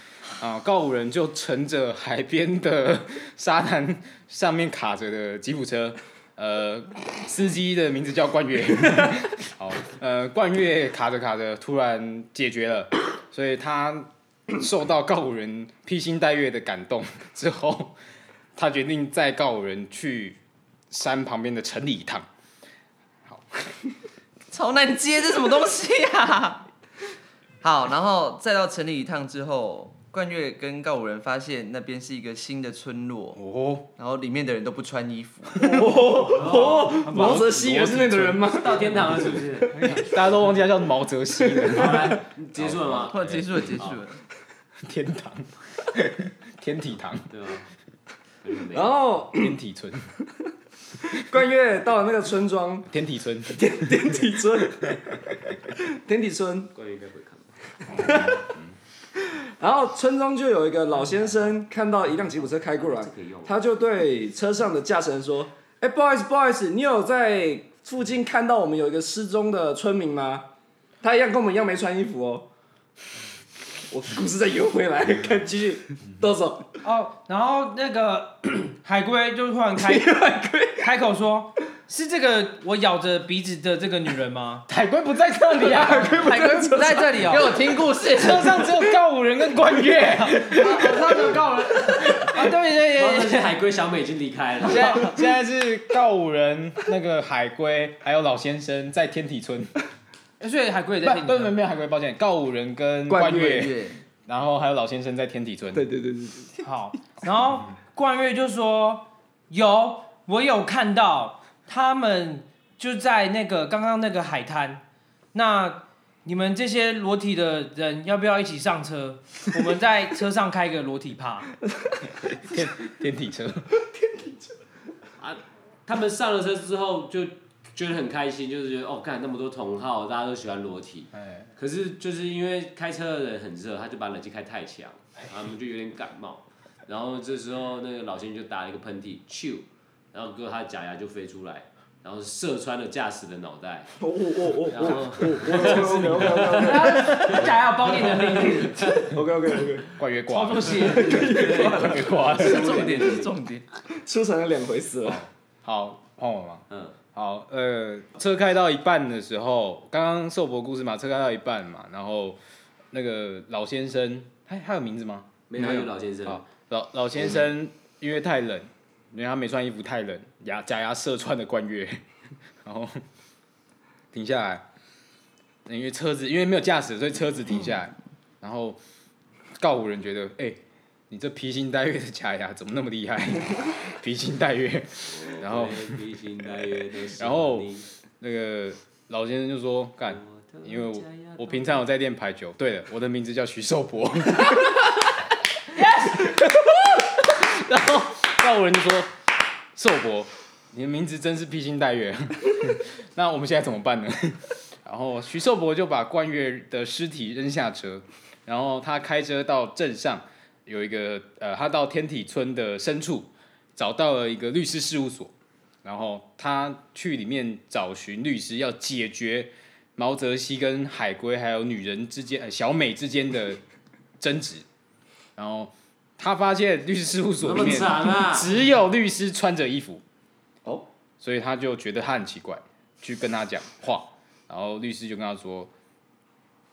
啊，告五人就乘着海边的沙滩上面卡着的吉普车，呃，司机的名字叫冠月。 好，呃，冠月卡着卡着突然解决了，所以他受到告五人披星戴月的感动 之后，他决定载告五人去山旁边的城里一趟。超难接，这什么东西啊？好，然后再到城里一趟之后，冠月跟告五人发现那边是一个新的村落，哦，然后里面的人都不穿衣服，毛泽西也是那个人吗？到天堂了是不是？大家都忘记他叫毛泽西了， 好来，结束了吗？哇，哦结束了，结束了。天堂，天体堂，对吧？啊然后天体村，冠月到了那个村庄，天体村，天体村， 天体村，关于应该不会看吧。然后村庄就有一个老先生看到一辆吉普车开过来这，可以用。他就对车上的驾驶人说：“哎、不好意思，不好意思，你有在附近看到我们有一个失踪的村民吗？他一样跟我们一样没穿衣服哦。”我故事再圆回来，看继续，到手。哦，然后那个 海龟就突然 开开口说：“是这个我咬着鼻子的这个女人吗海龟不在这里啊， 海龟不在这里哦，给我听故事。车上只有告五人跟关月，他怎么告人？啊，对对然后对哦那对，些海龟小美已经离开了现。在现在是告五人、那个海龟还有老先生在天体村，不对所以海龟也在听不你不的。没有海龟，抱歉，告五人跟冠关月月，然后还有老先生在天体村。对对对对，嗯好，然后冠月就说：“有，我有看到他们就在那个刚刚那个海滩，那你们这些裸体的人要不要一起上 车？我们在车上开一个裸体 趴。天天体车，他们上了车之后就觉得很开心，就是觉得哦，看那么多同好，大家都喜欢裸体。哎，可是就是因为开车的人很热，他就把冷气开太强，他们就有点感冒。然后这时候那个老先生就打了一个喷嚏，啾，然后哥他的假牙就飞出来，然后射穿了驾驶的脑袋。哦哦哦哦然后哦他假牙有包你的力， ，OK OK OK OK，怪越挂超了出，血。怪越挂了。是重点，是重点。出成了两回事了。好，换我吗？嗯，好，呃，车开到一半的时候，刚刚寿伯故事嘛，车开到一半嘛，然后那个老先生，哎他他有名字吗？没有有老先生好，老老先生因为太冷，因为他没穿衣服太冷，牙假牙射穿的冠月， 然后停下来，因为车子因为没有驾驶，所以车子停下来，然后告五人觉得，哎、你这披星戴月的假牙怎么那么厉害？ 披星戴月，然后披星戴月的是然后你那个老先生就说，干，我的因为我假牙我平常有在练排球。对了，我的名字叫徐寿博。 然后告五人就说：“寿博，你的名字真是披星戴月。 那我们现在怎么办呢？” 然后徐寿博就把冠月的尸体扔下车，然后他开车到镇上有一个呃，他到天体村的深处找到了一个律师事务所，然后他去里面找寻律师，要解决毛泽西跟海龟还有女人之间、呃、小美之间的争执，然后他发现律师事务所那 里么面长啊，只有律师穿着衣服，哦，所以他就觉得他很奇怪，去跟他讲话，然后律师就跟他说，